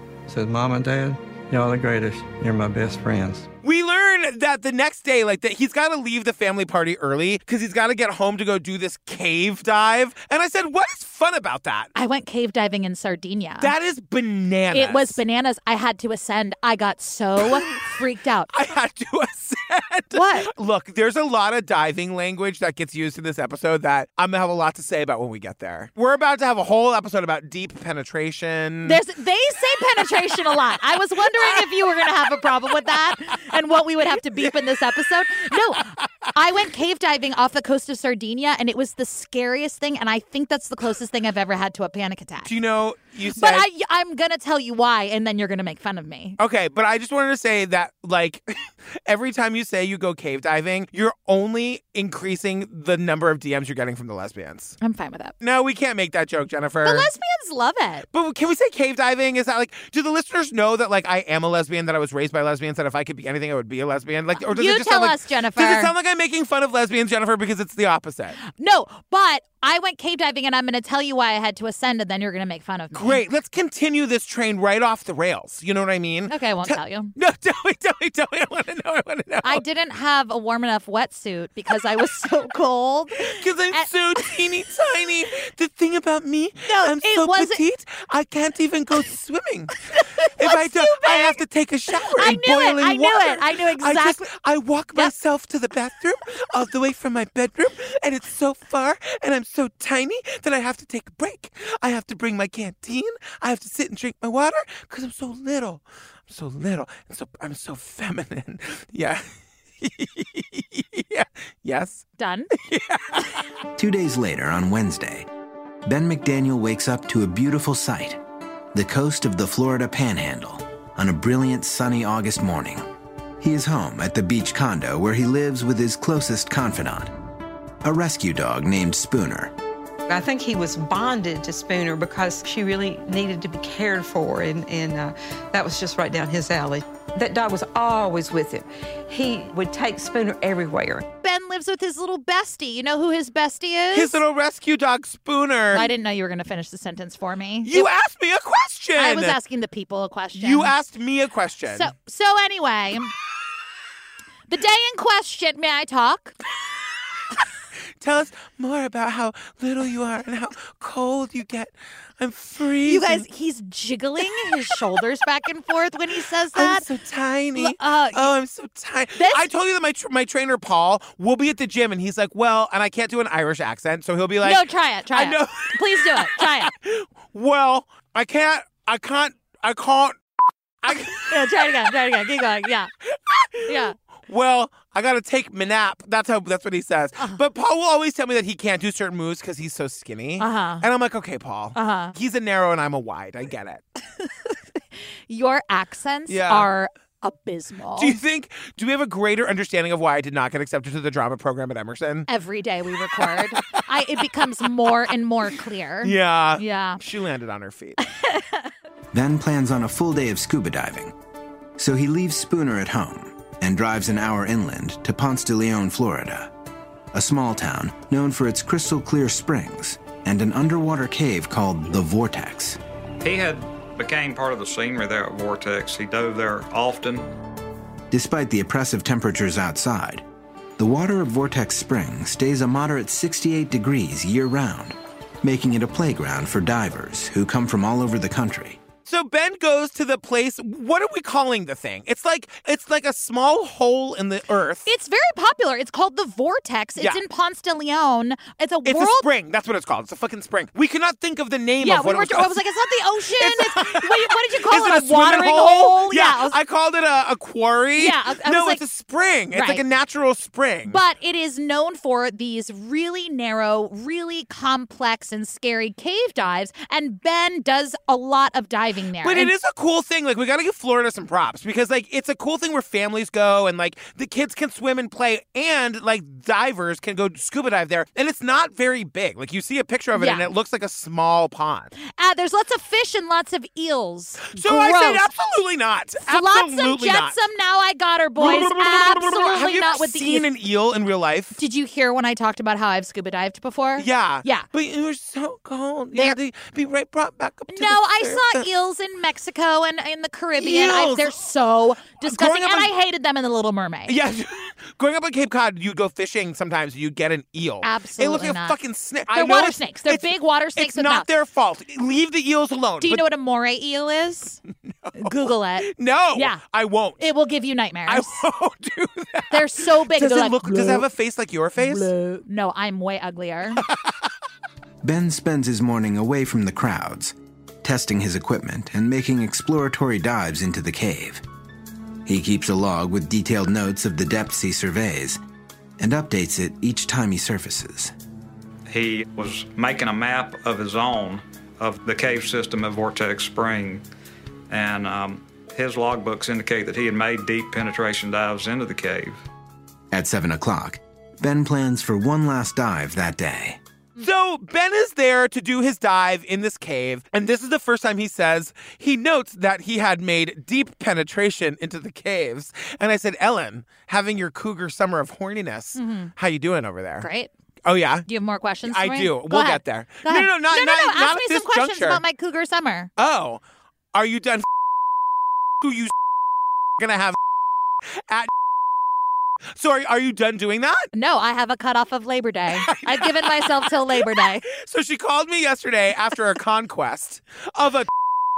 Said, Mom and Dad, y'all the greatest. You're my best friends. We learn that the next day, like that, he's got to leave the family party early because he's got to get home to go do this cave dive. And I said, "What is fun about that?" I went cave diving in Sardinia. That is bananas. It was bananas. I had to ascend. I got so freaked out. I had to ascend. What? Look, there's a lot of diving language that gets used in this episode that I'm gonna have a lot to say about when we get there. We're about to have a whole episode about deep penetration. There's, they say penetration a lot. I was wondering if you were going to have a problem with that and what we would have to beep in this episode. No, I went cave diving off the coast of Sardinia and it was the scariest thing. And I think that's the closest thing I've ever had to a panic attack. Do you know you said? But I, I'm going to tell you why and then you're going to make fun of me. Okay, but I just wanted to say that, like, every time you say you go cave diving, you're only increasing the number of DMs you're getting from the lesbians. I'm fine with that. No, we can't make that joke, Jennifer. The lesbians love it. but can we say cave diving? Is that like, do the listeners know that like I am a lesbian, that I was raised by lesbians, that if I could be anything, I would be a lesbian? Like, or does You it just tell sound like, us, Jennifer. Does it sound like I'm making fun of lesbians, Jennifer? Because it's the opposite. No, but I went cave diving and I'm going to tell you why I had to ascend and then you're going to make fun of me. Great. Let's continue this train right off the rails. You know what I mean? Okay, I won't Te- tell you. No, tell me, tell me, tell me. I want to know. I want to know. I didn't have a warm enough wetsuit because I was so cold. Because I'm so teeny tiny. The thing about me, I'm it so wasn't- petite, I can't even go swimming. if I don't, I have to take a shower I in knew it. boiling I knew water. it. I knew I, exactly- just, I walk myself to the bathroom all the way from my bedroom, and it's so far, and I'm so tiny that I have to take a break. I have to bring my canteen. I have to sit and drink my water because I'm so little. I'm so little, and so I'm so feminine. Yeah. yeah. Yes. Done. Two days later, on Wednesday, Ben McDaniel wakes up to a beautiful sight the coast of the Florida Panhandle on a brilliant sunny August morning. He is home at the beach condo where he lives with his closest confidant, a rescue dog named Spooner. I think he was bonded to Spooner because she really needed to be cared for, and, and uh, that was just right down his alley. That dog was always with him. He would take Spooner everywhere. Ben lives with his little bestie. You know who his bestie is? His little rescue dog Spooner. I didn't know you were going to finish the sentence for me. You asked me a question. I was asking the people a question. You asked me a question. So so anyway, the day in question. May I talk? Tell us more about how little you are and how cold you get. I'm freezing. You guys, he's jiggling his shoulders back and forth when he says I'm that. so tiny. L- uh, oh, I'm so tiny. This- I told you that my tr- my trainer Paul will be at the gym, and he's like, "Well," and I can't do an Irish accent, so he'll be Oh, like, no, try it. I Try it. know. Please do it. Try it. "Well, I can't. I can't. I can't. I, Yeah, try it again. Try it again. Keep going. Yeah. Yeah. well, I gotta take my nap." That's how. That's what he says. Uh-huh. But Paul will always tell me that he can't do certain moves because he's so skinny. Uh huh. And I'm like, okay, Paul. Uh huh. He's a narrow and I'm a wide. I get it. Your accents Yeah. are abysmal. Do you think, do we have a greater understanding of why I did not get accepted to the drama program at Emerson? Every day we record, I it becomes more and more clear. Yeah. Yeah. She landed on her feet. Ben plans on a full day of scuba diving, so he leaves Spooner at home and drives an hour inland to Ponce de Leon, Florida, a small town known for its crystal clear springs and an underwater cave called the Vortex. He had became part of the scenery there at Vortex. He dove there often. Despite the oppressive temperatures outside, The water of Vortex Spring stays a moderate 68 degrees year round, making it a playground for divers who come from all over the country. So Ben goes to the place. What are we calling the thing? It's like it's like a small hole in the earth. It's very popular. It's called the Vortex. It's Yeah. in Ponce de Leon. It's a It's world. a spring. That's what it's called. It's a fucking spring. We could not think of the name yeah, of what we were. it was. I was like, it's not the ocean. it's, what, what did you call Is it? it a watering swimming hole? Yeah. Yeah, I was- I called it a, a quarry. Yeah, I- I no, was it's like- a spring. It's like a Right. natural spring. But it is known for these really narrow, really complex, and scary cave dives. And Ben does a lot of diving there. But And- it is a cool thing. Like we got to give Florida some props because like it's a cool thing where families go and like the kids can swim and play, and like divers can go scuba dive there, and it's not very big. Like you see a picture of it, Yeah. and it looks like a small pond. Ah, there's lots of fish and lots of eels. So I said Gross. absolutely not. Flotsam absolutely not. jetsam. Now I got her, boys. absolutely Have you not ever with the seen eels. an eel in real life? Did you hear when I talked about how I've scuba dived before? Yeah. Yeah. But it was so cold. Yeah, they be right brought back up to No, the I saw surface. eels in Mexico and in the Caribbean. I, Eels. they're so disgusting, up and on- I hated them in The Little Mermaid. Yeah, growing up on Cape Cod, you'd go fishing sometimes. and You'd get an eel. it looks Absolutely like not. a fucking snake. I They're know water it's- snakes. They're it's- big water snakes It's with not mouths. their fault. Leave the eels alone. Do you But know what a moray eel is? Google it. No. Yeah. I won't. It will give you nightmares. I won't do that. They're so big. Does they're it like, look? Does it have a face like your face? No, I'm way uglier. Ben spends his morning away from the crowds, testing his equipment and making exploratory dives into the cave. He keeps a log with detailed notes of the depths he surveys and updates it each time he surfaces. He was making a map of his own of the cave system at Vortex Spring, and um, his logbooks indicate that he had made deep penetration dives into the cave. At 7 o'clock, Ben plans for one last dive that day. So Ben is there to do his dive in this cave, and this is the first time he says he notes that he had made deep penetration into the caves. And I said, Ellen, having your cougar summer of horniness, how you doing over there? Mm-hmm. Great. Oh yeah, Do you have more questions? I for me? do. Go We'll ahead. get there. Go No, no, ahead. no, not- no, no, not- Ask not me at some this questions juncture. about my cougar summer. Oh, are you done? Who you gonna have at? So are, are you done doing that? No, I have a cutoff of Labor Day. I've given myself till Labor Day. So she called me yesterday after a conquest of a.